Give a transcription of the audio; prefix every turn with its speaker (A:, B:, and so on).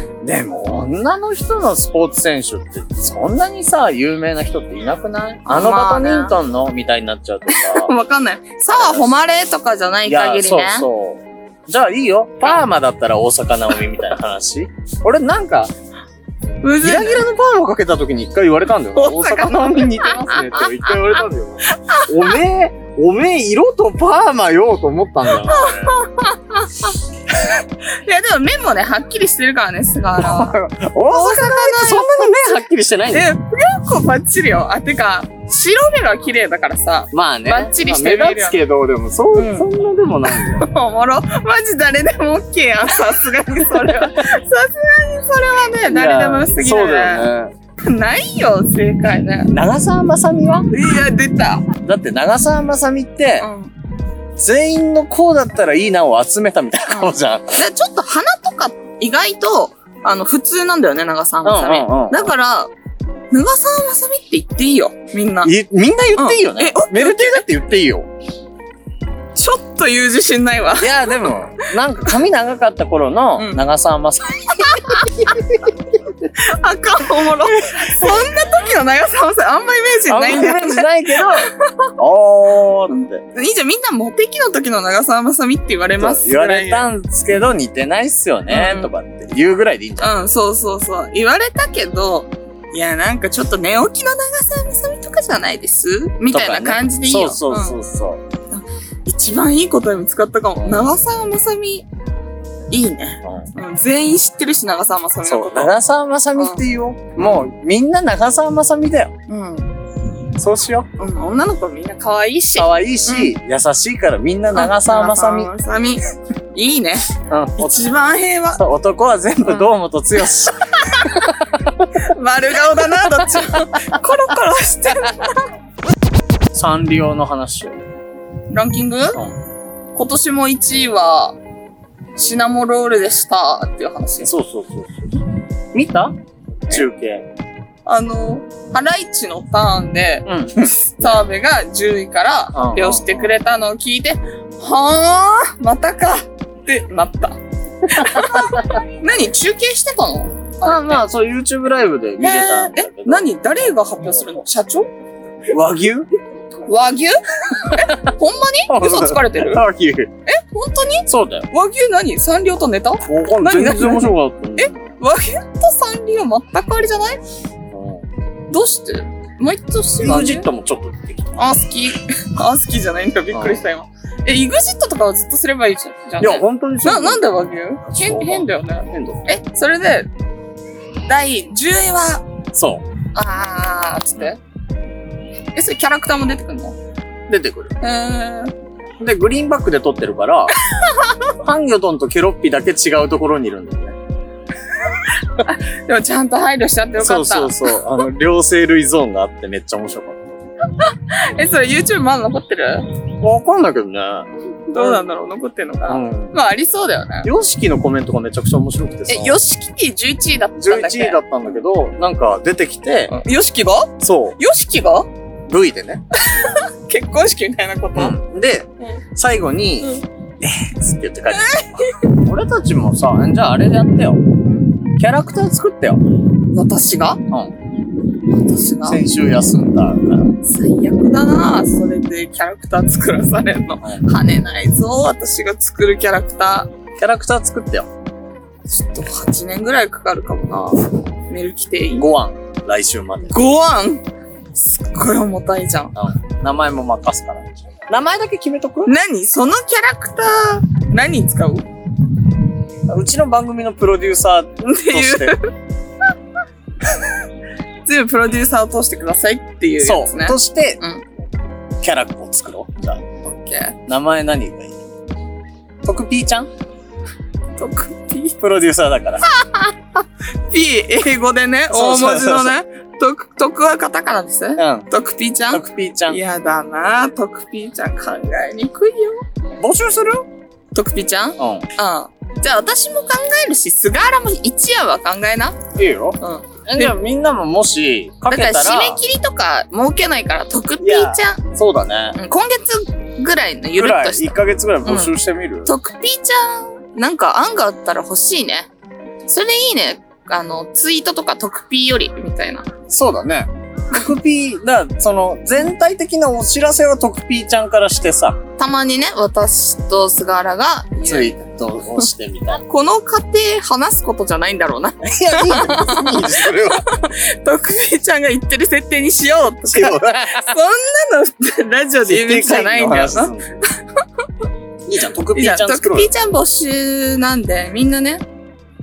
A: でも、女の人のスポーツ選手って、そんなにさ、有名な人っていなくないあの
B: ま
A: バ
B: あ
A: ド
B: ね
A: ミントンの、みたいになっちゃうとさ。
B: わかんない。さあ、誉れとかじゃない
A: い
B: 限りね。
A: そうそう。じゃあいいよ。パーマだったら大阪なおみみたいな話。 俺なんか、
B: む
A: ギ
B: ずい
A: ラギラのパーマかけた時に一回言われたんだよ。
B: 大
A: 大
B: 阪
A: 阪なおみに似てますねって一回言われたんだよ。おめえ、おめえ色とパーマよと思った んだよ。
B: いや、でも目もね、はっきりしてるからね、菅原
A: 大
B: は。
A: 阪なおみってそんなに目はっきりしてないん
B: え、
A: だよ。
B: 結構バッチリよ。あ、てか、白目が綺麗だからさ。
A: まあね。
B: バッチリしてる
A: まあ目立つけど、でもそう、
B: うん
A: そんなでもないんだよ。
B: おもろ。マジ誰でも OK やん。さすがにそれは。さすがにそれはね、誰でもすぎ
A: そう
B: る
A: だ
B: ね。
A: よね。
B: ないよ、正解ね。
A: 長澤まさみはい
B: や、出た。う
A: だって長澤まさみって、
B: ん。
A: 全員のこうだったらいいなを集めたみたいな顔じゃん。
B: えちょっと鼻とか意外と、あの、普通なんだよね、長澤まさみ。
A: うんうんうん
B: だから、長澤まさみって言っていいよ、みんな。
A: いみんな言っていいよ
B: うん
A: ね
B: え。オッケー
A: メルティだって言っていいよ。
B: ちょっと言う自信ないわ。
A: いや、でも、なんか髪長かった頃
B: う
A: の
B: ん
A: 長澤まさ
B: あかん、おもろ。そんな時の長澤まさみ、あんまイメージ
A: み、
B: ないんだ
A: あんま
B: よ
A: りイメージ
B: ね。
A: ないけど、 おーって
B: いいじゃん、みんなモテ期の時の長澤まさみって言われます
A: 言
B: ぐ
A: わ
B: らい
A: れたんですけど、似てないっすよね
B: う、ん
A: とかって言うぐらいでいいんじゃん。
B: うん、そうそうそう。言われたけど、いや、なんかちょっと寝起きの長澤まさみとかじゃないですみたいな感じでいいよ。
A: とかね
B: う
A: そ
B: ん
A: うそうそうそ
B: 一番いい答え見つかったかも。長澤まさみ、いいね。
A: う。うん
B: うん、全員知ってるし、長澤まさみの
A: そ
B: こ
A: う、
B: と。
A: 長澤まさみって言おう。もう、みんな長澤まさみだよ。
B: うん。
A: そうしよう。
B: うん、女の子みんな可愛いし。
A: 可愛いし、優しいからみんな長澤まさみ。う
B: 長澤まさみいい ね。
A: ん
B: 一番平和。
A: そう男は全部堂 本剛。
B: 丸顔だな、どっち も。コロコロしてる。
A: サンリオの話を。
B: ランキング今年も1位は、シナモロールでしたっていう話。
A: そうそうそう。見た中継。
B: あの、ハライチのターンで、
A: うん。
B: 澤部が10位から発表してくれたのを聞いて、はぁまたかってな った。何中継してたの
A: まあまあ、そう YouTube ライブで見れたんだ
B: え
A: け
B: ー
A: ど
B: え、。何誰が発表するの社長
A: 和牛
B: 和牛えほんまに嘘つかれてる
A: 和牛。
B: 本当に
A: そうだよ。
B: 和牛何サンリオとネタ
A: わかんない
B: 何
A: 全然面白かったね。
B: 和牛とサンリオ全くあれじゃないどうして毎年
A: え
B: 和
A: マ
B: 牛
A: ジットもちょっと出てきた。い
B: あ、好き。 あ、好きじゃないんだ。びっくりした今。え、イグジットとかはずっとすればいいじゃん。じゃあね
A: や、本当に
B: な、なんで
A: よ。
B: 和牛
A: そう
B: 変、
A: だ
B: 変だよね。
A: 変だ
B: え、それで、第10位は、
A: そう。
B: あー、つって。え、それキャラクターも出てくるの
A: 出てくる。
B: えー、
A: で、グリーンバックで撮ってる から、ハンギョドンとケロッピだけ違うところにいるんだよね。
B: でもちゃんと配慮しちゃってよかった。
A: そうそうそう。あの、両生類ゾーンがあってめっちゃ面白かっ
B: え、それ YouTube まだ残ってる
A: た。わかんないけどね。
B: どうなんだろう残ってんのかな、
A: うん。
B: まあありそうだよね。
A: ヨシキのコメントがめちゃくちゃ面白くてさ。
B: え、ヨシキ11位だったんだっけ
A: 11位だったんだけど、なんか出てきて、
B: うんヨシキが
A: そ
B: ヨシキが
A: う、V でね。
B: 結婚式みたいなこと、
A: で、最後に、
B: うん
A: えーっつって言って帰ってきた。 俺たちもさ、じゃああれでやってよ。キャラクター作ってよ。
B: 私が
A: うん。
B: 私が
A: 先週休んだから。
B: 最悪だなぁそれでキャラクター作らされんの。跳ねないぞ私が作るキャラクター。
A: キャラクター作ってよ。
B: ちょっと8年ぐらいかかるかもなぁメルキテイン。
A: ご案、来週まで。
B: 5案すっごい重たいじゃん。
A: 名前も任すから。名前だけ決めとく
B: 何そのキャラクター、何に使うって
A: うちの番組のプロデューサーと
B: い
A: し
B: う、
A: て、
B: 全部プロデューサーを通してくださいっていう
A: そ
B: やつ
A: う、
B: ね。
A: として
B: う、
A: キャラを作ろう。じゃあ、
B: オッケー。
A: 名前何がいいトクピーちゃん
B: 特 P。
A: プロデューサーだから。
B: P、英語でね、
A: そ
B: 大
A: うそ
B: 文
A: う
B: 字
A: そう
B: のね。特、特はカタカナです。
A: うん。
B: 特 P ちゃ
A: ト
B: ん
A: クピーちゃん。
B: 嫌だなぁ。特 P ちゃん考えにくいよ。
A: 募集する
B: 特 P ちゃんう
A: う
B: ん。じゃあ私も考えるし、菅原も一夜は考えな。うん。
A: ん。いいよ。
B: だ
A: えじゃあみんなももし、かけ
B: か
A: た
B: ら
A: ら、
B: 締め切りとか設けないから、特 P ち
A: いや
B: ゃん。
A: そうだね。
B: うん今月ぐらいのゆ
A: ぐ
B: るっ
A: らい、
B: とし
A: 1
B: た。
A: ヶ月ぐらい募集してみる、
B: 特 P ちゃん、なんか案があったら欲しいね。それいいね。あの、ツイートとか特 P より、みたいな。
A: そうだね。トクピー、だ、その、全体的なお知らせはトクピーちゃんからしてさ、
B: たまにね、私と菅原が、
A: ツイートをしてみたいな。
B: この過程話すことじゃないんだろうな。
A: いや、いいよいいよそれ は。
B: 特 P ちゃんが言ってる設定にしようと か。そんなの、ラジオで言うべきじゃないんだよな。
A: いいじゃん、トク
B: い
A: ピ
B: いじゃ
A: ー
B: ん、
A: ちゃん
B: 特
A: 作ろう
B: ピー
A: よ。
B: ちゃん募集なんで、みんなね。